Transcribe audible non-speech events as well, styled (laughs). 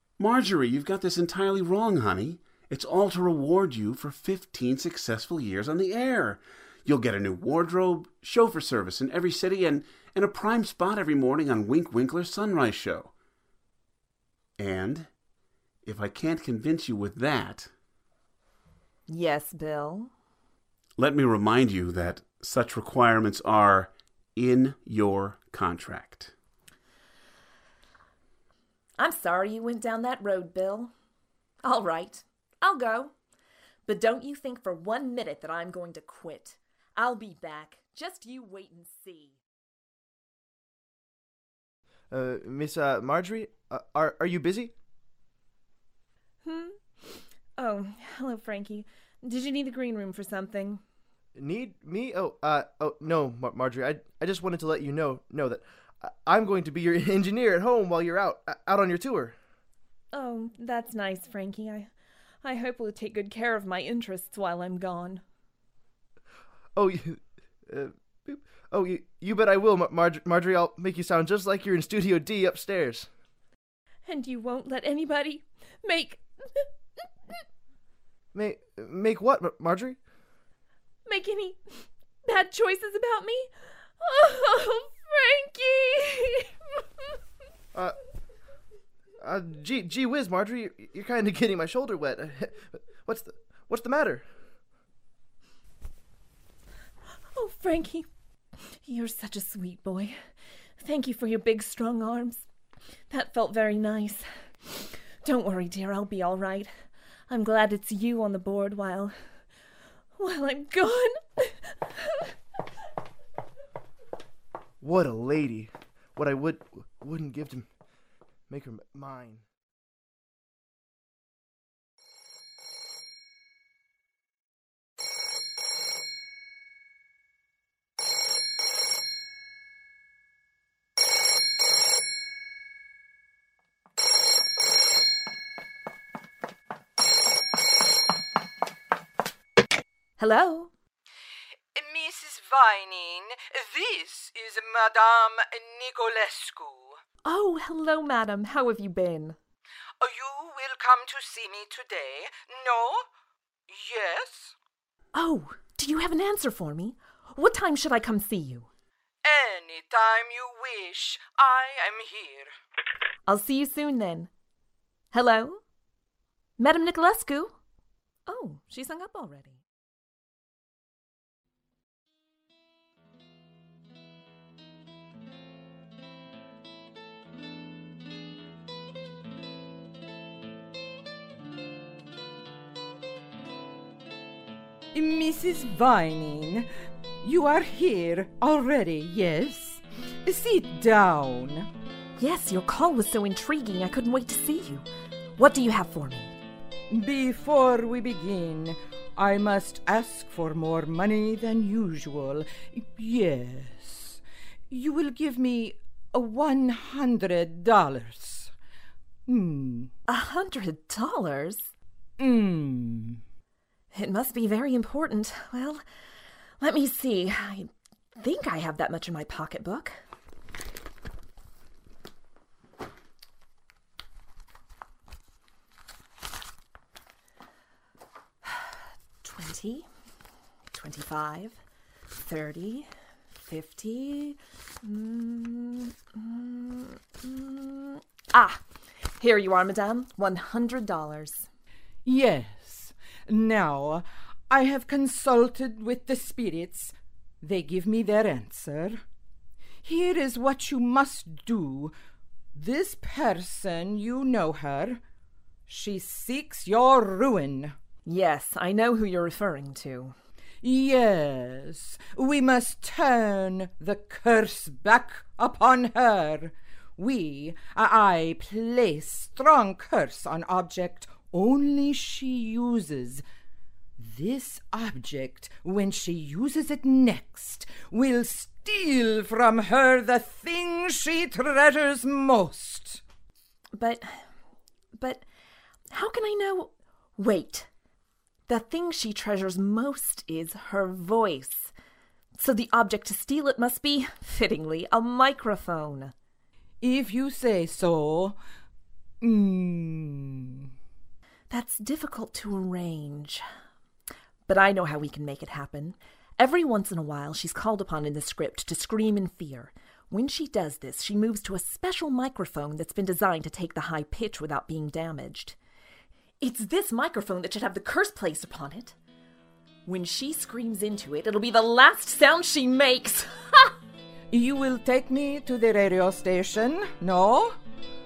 Marjorie, you've got this entirely wrong, honey. It's all to reward you for 15 successful years on the air. You'll get a new wardrobe, chauffeur service in every city, and, and a prime spot every morning on Wink Winkler's Sunrise Show. And if I can't convince you with that, Yes, Bill. let me remind you that such requirements are in your contract. I'm sorry you went down that road, Bill. All right, I'll go. But don't you think for one minute that I'm going to quit. I'll be back. Just you wait and see. Uh, Miss uh, Marjorie, uh, are are you busy? Hmm? Oh, hello, Frankie. Did you need the green room for something? Need me? Oh, uh, oh no, Mar- Marjorie. I I just wanted to let you know know that I- I'm going to be your (laughs) engineer at home while you're out uh, out on your tour. Oh, that's nice, Frankie. I I hope we'll take good care of my interests while I'm gone. Oh, you, uh, oh, you, you bet I will, Mar- Marj- Marjorie. I'll make you sound just like you're in Studio D upstairs. And you won't let anybody make Make make what, Mar- Marjorie? make any bad choices about me? Oh, (laughs) Frankie! Uh, uh, gee, gee whiz, Marjorie, you're, you're kind of getting my shoulder wet. (laughs) What's the what's the matter? oh, Frankie, you're such a sweet boy. Thank you for your big, strong arms. That felt very nice. Don't worry, dear, I'll be all right. I'm glad it's you on the board while. while I'm gone. What a lady! What I would wouldn't give to make her mine. Hello? Mrs. Vining, this is Madame Nicolescu. Oh, hello, madam. How have you been? Oh, you will come to see me today? No? Yes? Oh, do you have an answer for me? What time should I come see you? Any time you wish, I am here. I'll see you soon then. Hello? Madam Nicolescu? Oh, she's hung up already. Mrs. Vining, you are here already, yes? Sit down. Yes, your call was so intriguing I couldn't wait to see you. What do you have for me? Before we begin, I must ask for more money than usual. Yes. You will give me a one hundred dollars. Hmm. A hundred dollars? Hmm. It must be very important. Well, let me see. I think I have that much in my pocketbook. (sighs) Twenty, twenty-five, thirty, fifty. Mm, mm, mm. Ah, here you are, madame. One hundred dollars. Yes. Now, I have consulted with the spirits. They give me their answer. Here is what you must do. This person, you know her. She seeks your ruin. Yes, I know who you're referring to. Yes, we must turn the curse back upon her. We, I, place strong curse on object only she uses. This object, when she uses it next, will steal from her the thing she treasures most. But, but, how can I know? Wait. The thing she treasures most is her voice. So the object to steal it must be, fittingly, a microphone. If you say so. Mm. That's difficult to arrange. But I know how we can make it happen. Every once in a while, she's called upon in the script to scream in fear. When she does this, she moves to a special microphone that's been designed to take the high pitch without being damaged. It's this microphone that should have the curse placed upon it. When she screams into it, it'll be the last sound she makes. (laughs) You will take me to the radio station, no?